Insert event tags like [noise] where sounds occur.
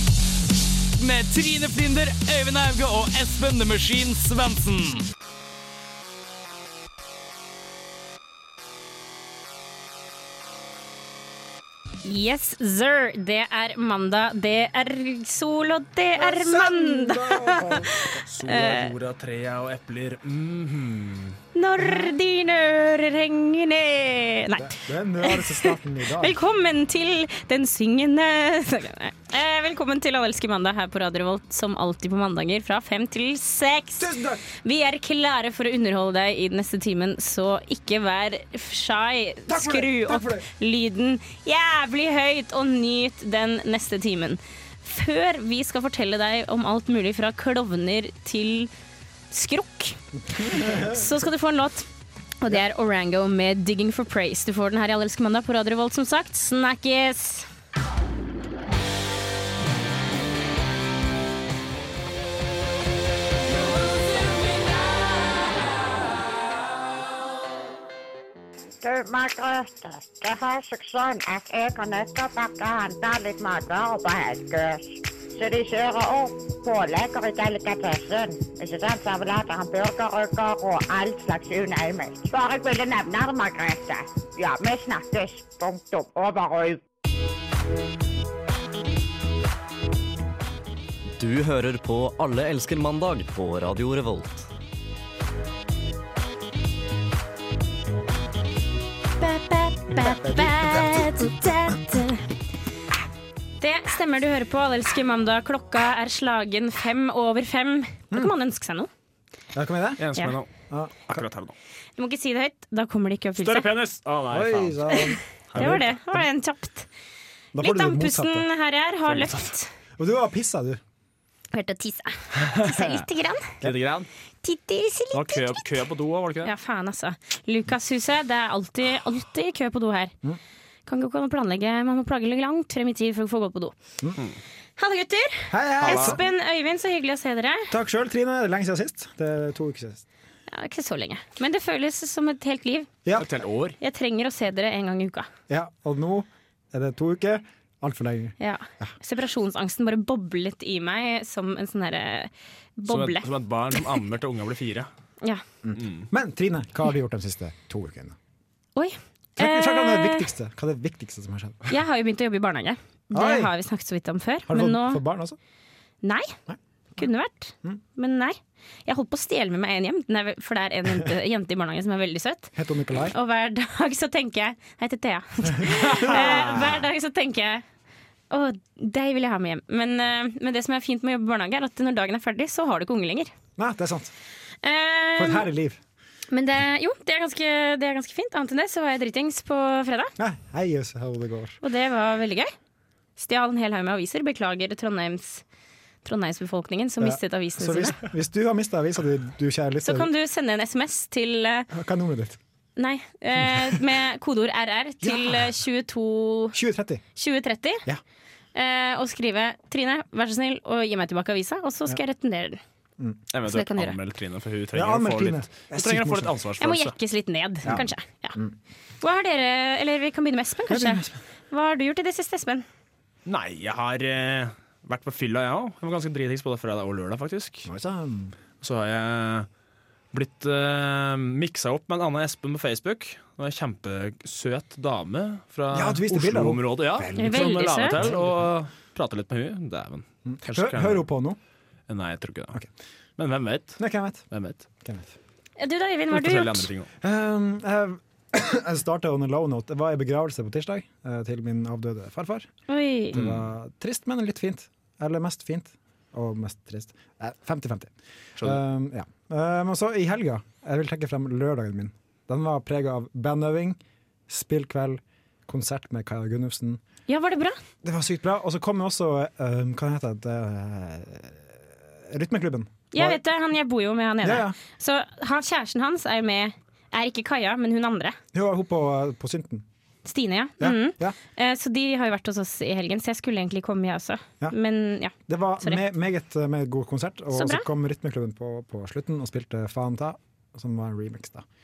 Med Trine Flinder, Øyvind Auge og Espen The Machine Svendsen. Yes, sir. Det er mandag, det er sol, og det er mandag. [laughs] Sola, Eh. jorda, trea og epler. Mhm. Når dine ører henger ned Nei. Det er nerdestaten i dag. Velkommen til den syngende Nei. Eh, Velkommen til Alle elsker mandag her på Radio Revolt, som alltid på mandager fra fem til seks. Tusen takk! Vi er klare for å underholde deg i den neste timen, så ikke vær shy. Takk for det, Skru takk opp for det. lyden jævlig høyt, og nyt den neste timen. Før vi skal fortelle deg om alt mulig fra klovner til skrukk, så skal du få en låt. Og det er Orango med 'Digging for Praise'. Du får den her i Allelske mandag på Radio Revolt, som sagt. Snakkes! Du, Margrethe, det har seg sånn at jeg har nettopp vært og handla litt matvarer på Helgøs. Så de kjører opp pålegger i delikatessen. Ikke sant? Servelater, hamburgerrygger og all slags unøyelig. Bare jeg ville nevne det, Margrethe. Ja, vi snakkes. Punktum. Over og ut. Du hører på Alle elsker mandag på Radio Revolt. Det stemmer du hører på. Allelske mandag. Klokka er slagen fem over fem. Da Mm. kan man ønske seg noe. Ja, kom igjen. Jeg ønsker Ja. meg noe. Ja. Akkurat her og nå. Du må ikke si det høyt. Da kommer det ikke Større oppfyllelse. penis! Å nei, Oi, faen. sånn. Det var det. Det var en kjapt. Da får Litt du det andpusten motsatte. her jeg er har løpt. Og du har pissa, du. Hørte å tisse. [laughs] Tisse lite grann. Lite grann. Tisse Det var kø, kø på do òg, var det ikke det? Ja, faen altså. Lukashuset, det er alltid, alltid kø på do her. Mm. Kan ikke gå an å planlegge, man må plage litt langt frem i tid for å få gå på do. Mm. Hallo gutter! Hei, hei. Espen, Øyvind, så hyggelig å se dere. Takk sjøl, Trine. Det er lenge siden sist. Det er to uker siden sist. Ja, ikke så lenge. Men det føles som et helt liv. Ja, Et helt år. Jeg trenger å se dere en gang i uka. ja. Og nå er det to uker. Altfor lenge. Ja. Separasjonsangsten bare boblet i meg som en sånn herre Som boble. et, som et barn som ammer til unga blir fire. Ja. Men Trine, hva har du gjort de siste to ukene? Oi. Snakk snakk om det Eh, viktigste. Hva er det viktigste som har skjedd? jeg har jo begynt å jobbe i barnehage. Det Oi. har vi snakket så vidt om før. Har du men fått, nå fått barn også? Nei. Nei. Mm. Kunne vært, men nei. Jeg holdt på å stjele med meg en hjem, den er vel- for det er en jente, jente i barnehagen som er veldig søt. Heter hun Nikolai? Og hver dag så tenker jeg Jeg heter [laughs] Thea. Eh, hver dag så tenker jeg å, deg vil jeg ha med hjem. Men, eh, men det som er fint med å jobbe i barnehage, er at når dagen er ferdig, så har du ikke unge lenger. Nei, det er sant. Eh, For et herlig liv. men det, jo, det er, ganske, det er ganske fint. Annet enn det så var jeg dritings på fredag, Nei, hei, jøss, her hvor det går. og det var veldig gøy. Stjal en hel haug med aviser. Beklager Trondheims, Trondheimsbefolkningen som Ja. mistet avisene Så hvis, sine. hvis du har mista avisa di, du Så kjære lytter, kan du sende en SMS til eh, hva er nummeret ditt? Nei, eh, med kodeord RR til eh, 22 2030. 2030. Ja. eh, og skrive 'Trine, vær så snill å gi meg tilbake avisa', og så skal jeg returnere den. Så det Eventuelt kan du gjøre. anmeld Trine, for hun Ja, trenger, anmeld å, få Trine. litt, Jeg er hun trenger å sykt få litt Jeg må ansvarsfølelse. jekkes litt ned, kanskje. Ja. Hva har dere Eller vi kan begynne med Espen, Mm. begynner med kanskje. Hva har du gjort i det siste, Espen? Nei, jeg har eh, vært på fylla, jeg òg. Jeg var ganske dritings både fredag og lørdag, faktisk. Oi sann. Så har jeg blitt eh, miksa opp med en annen Espen på Facebook. Det var En kjempesøt dame fra Ja, du viste bilder av henne. Oslo-området. Ja, Veldig som søt. la meg til og prata litt med hun. Dæven. Kanskje Mm. Hør, kan- hører hun på nå? Nei, jeg tror ikke det. Ok. Men hvem vet? Nei, hvem vet? Hvem vet? Hvem vet? Ja, Du da, Øyvind, hva har du Forskjellige gjort? andre ting også. Um, jeg [coughs] jeg starta on a low note. Det var i begravelse på tirsdag eh, til min avdøde farfar. Oi. Det var trist, men litt fint. Eller mest fint. Og mest trist. Eh, 50-50. Um, ja. um, og så i helga. Jeg vil trekke frem lørdagen min. Den var prega av bandøving, spillkveld, konsert med Kaja Gunnufsen. Ja, var det bra? Det var sykt bra. Og så kom jo også um, Hva heter det? Eh, Rytmeklubben. Jeg Var- vet det, han, jeg bor jo med han ene. Ja, ja. Så han, kjæresten hans er med Er ikke Kaja, men hun andre. Jo, hun på, på Synten. Stine, ja. Ja, Mhm. ja. Eh, Så de har jo vært hos oss i helgen, så jeg skulle egentlig komme, jeg også. Ja. Men ja. Det var Sorry. me meget, meget god konsert, og Så så, bra. kom Rytmeklubben på, på slutten og spilte Faen ta. som var en remix. da